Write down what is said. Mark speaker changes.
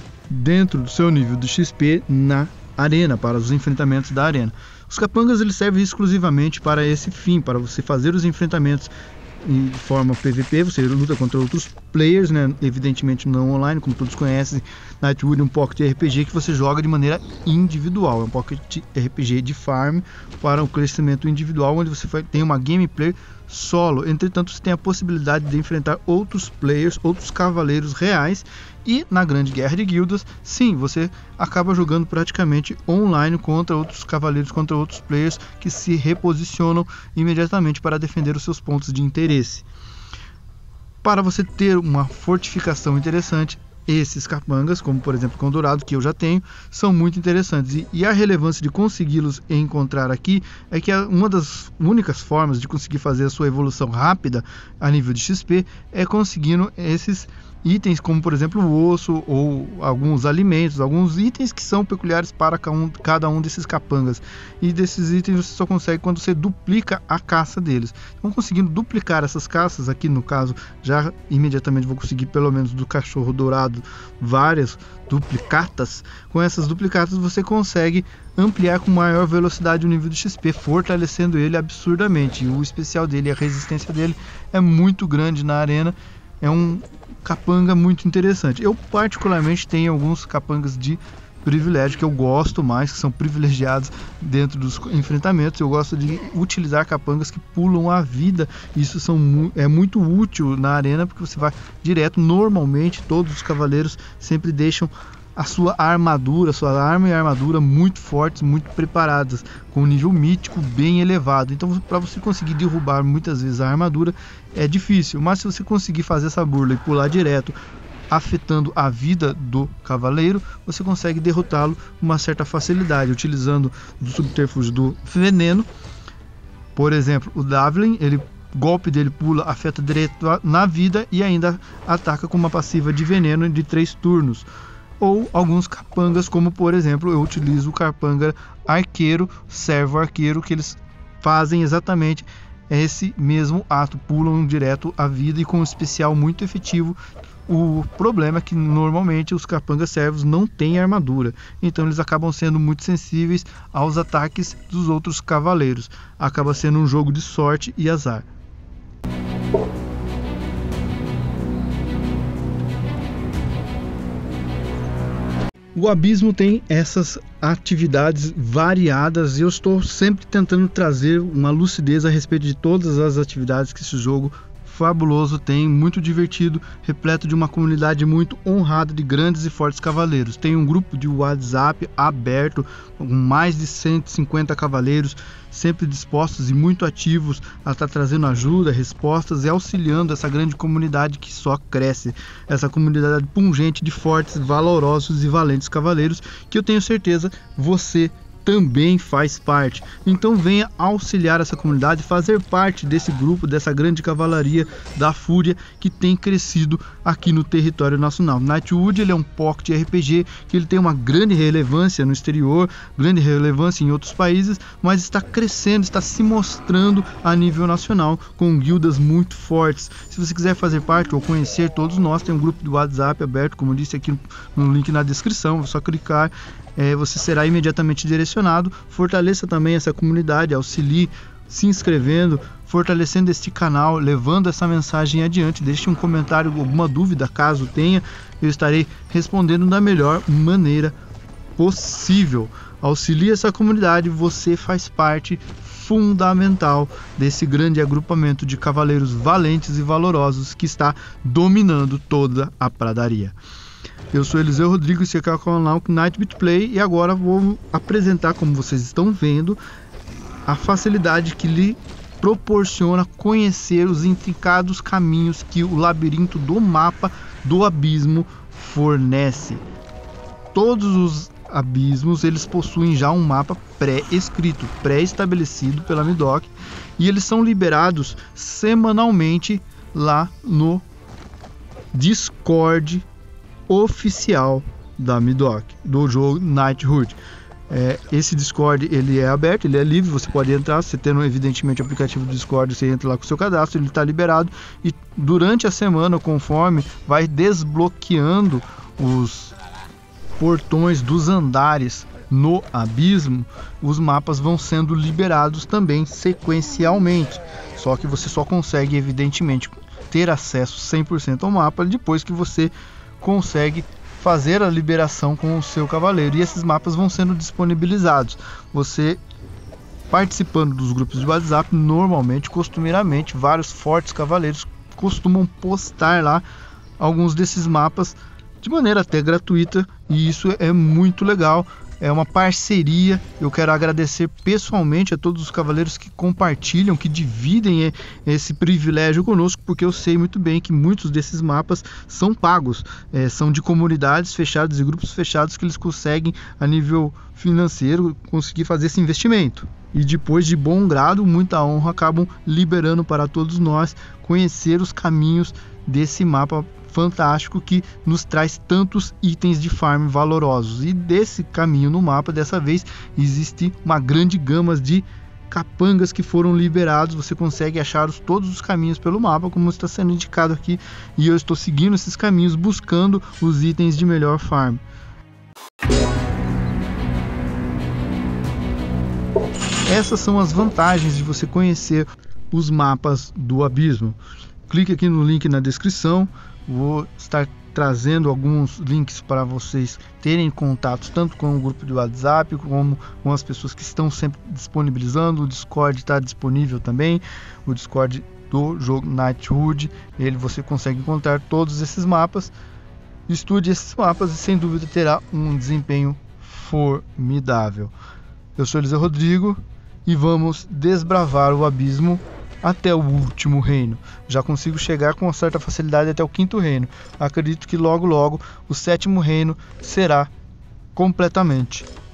Speaker 1: dentro do seu nível de XP na arena, para os enfrentamentos da arena. Os capangas eles servem exclusivamente para esse fim, para você fazer os enfrentamentos de forma PVP, você luta contra outros players, né? evidentemente não online, como todos conhecem. Nightwood é um pocket RPG que você joga de maneira individual, é um pocket RPG de farm para o crescimento individual, onde você tem uma gameplay solo. Entretanto, você tem a possibilidade de enfrentar outros players, outros cavaleiros reais. E na grande guerra de guildas, sim, você acaba jogando praticamente online contra outros cavaleiros, contra outros players que se reposicionam imediatamente para defender os seus pontos de interesse. Para você ter uma fortificação interessante, esses capangas, como por exemplo com dourado que eu já tenho, são muito interessantes. E, e a relevância de consegui-los encontrar aqui é que uma das únicas formas de conseguir fazer a sua evolução rápida a nível de XP é conseguindo esses itens como por exemplo o osso ou alguns alimentos, alguns itens que são peculiares para cada um desses capangas. E desses itens você só consegue quando você duplica a caça deles. Então conseguindo duplicar essas caças, aqui no caso já imediatamente vou conseguir pelo menos do cachorro dourado várias duplicatas. Com essas duplicatas você consegue ampliar com maior velocidade o nível de XP, fortalecendo ele absurdamente. E o especial dele, a resistência dele é muito grande na arena. É um capanga muito interessante. Eu particularmente tenho alguns capangas de privilégio que eu gosto mais, que são privilegiados dentro dos enfrentamentos. Eu gosto de utilizar capangas que pulam a vida. Isso são, é muito útil na arena porque você vai direto. Normalmente, todos os cavaleiros sempre deixam a sua armadura, sua arma e armadura muito fortes, muito preparadas, com um nível mítico bem elevado. Então, para você conseguir derrubar muitas vezes a armadura é difícil, mas se você conseguir fazer essa burla e pular direto, afetando a vida do cavaleiro, você consegue derrotá-lo com uma certa facilidade, utilizando o subterfúgio do veneno. Por exemplo, o Davlin, ele golpe dele pula, afeta direto na vida e ainda ataca com uma passiva de veneno de três turnos ou alguns capangas, como por exemplo, eu utilizo o capanga arqueiro, servo arqueiro, que eles fazem exatamente esse mesmo ato, pulam direto à vida e com um especial muito efetivo. O problema é que normalmente os capangas servos não têm armadura, então eles acabam sendo muito sensíveis aos ataques dos outros cavaleiros. Acaba sendo um jogo de sorte e azar. O Abismo tem essas atividades variadas e eu estou sempre tentando trazer uma lucidez a respeito de todas as atividades que esse jogo fabuloso tem, muito divertido, repleto de uma comunidade muito honrada de grandes e fortes cavaleiros. Tem um grupo de WhatsApp aberto com mais de 150 cavaleiros, sempre dispostos e muito ativos a estar trazendo ajuda, respostas e auxiliando essa grande comunidade que só cresce. Essa comunidade pungente de fortes, valorosos e valentes cavaleiros que eu tenho certeza você também faz parte. Então venha auxiliar essa comunidade, fazer parte desse grupo, dessa grande cavalaria da Fúria que tem crescido aqui no território nacional. Nightwood ele é um pocket RPG que ele tem uma grande relevância no exterior, grande relevância em outros países, mas está crescendo, está se mostrando a nível nacional com guildas muito fortes. Se você quiser fazer parte ou conhecer todos nós, tem um grupo do WhatsApp aberto, como disse aqui no link na descrição, é só clicar é, você será imediatamente direcionado. Fortaleça também essa comunidade, auxilie se inscrevendo, fortalecendo este canal, levando essa mensagem adiante. Deixe um comentário, alguma dúvida, caso tenha, eu estarei respondendo da melhor maneira possível. Auxilie essa comunidade, você faz parte fundamental desse grande agrupamento de cavaleiros valentes e valorosos que está dominando toda a pradaria. Eu sou Eliseu Rodrigues, esse aqui é o Night Play e agora vou apresentar, como vocês estão vendo, a facilidade que lhe proporciona conhecer os intricados caminhos que o labirinto do mapa do abismo fornece. Todos os abismos eles possuem já um mapa pré-escrito, pré-estabelecido pela Midoc e eles são liberados semanalmente lá no Discord oficial da Midoc, do jogo Knighthood. É, esse Discord ele é aberto, ele é livre, você pode entrar, você tendo evidentemente o aplicativo do Discord, você entra lá com o seu cadastro, ele está liberado e durante a semana, conforme vai desbloqueando os portões dos andares no abismo, os mapas vão sendo liberados também sequencialmente. Só que você só consegue, evidentemente, ter acesso 100% ao mapa depois que você consegue fazer a liberação com o seu cavaleiro. E esses mapas vão sendo disponibilizados. Você participando dos grupos de WhatsApp, normalmente, costumeiramente, vários fortes cavaleiros costumam postar lá alguns desses mapas de maneira até gratuita e isso é muito legal. É uma parceria. Eu quero agradecer pessoalmente a todos os cavaleiros que compartilham, que dividem esse privilégio conosco, porque eu sei muito bem que muitos desses mapas são pagos, é, são de comunidades fechadas e grupos fechados que eles conseguem, a nível financeiro, conseguir fazer esse investimento e depois de bom grado, muita honra, acabam liberando para todos nós conhecer os caminhos desse mapa fantástico que nos traz tantos itens de farm valorosos. E desse caminho no mapa, dessa vez, existe uma grande gama de capangas que foram liberados. Você consegue achar os, todos os caminhos pelo mapa, como está sendo indicado aqui. E eu estou seguindo esses caminhos, buscando os itens de melhor farm. Essas são as vantagens de você conhecer os mapas do abismo. Clique aqui no link na descrição. Vou estar trazendo alguns links para vocês terem contatos tanto com o grupo de WhatsApp como com as pessoas que estão sempre disponibilizando. O Discord está disponível também. O Discord do jogo Nightwood. Ele você consegue encontrar todos esses mapas. Estude esses mapas e sem dúvida terá um desempenho formidável. Eu sou Eliseu Rodrigo e vamos desbravar o abismo até o último reino. Já consigo chegar com certa facilidade até o quinto reino. Acredito que logo logo o sétimo reino será completamente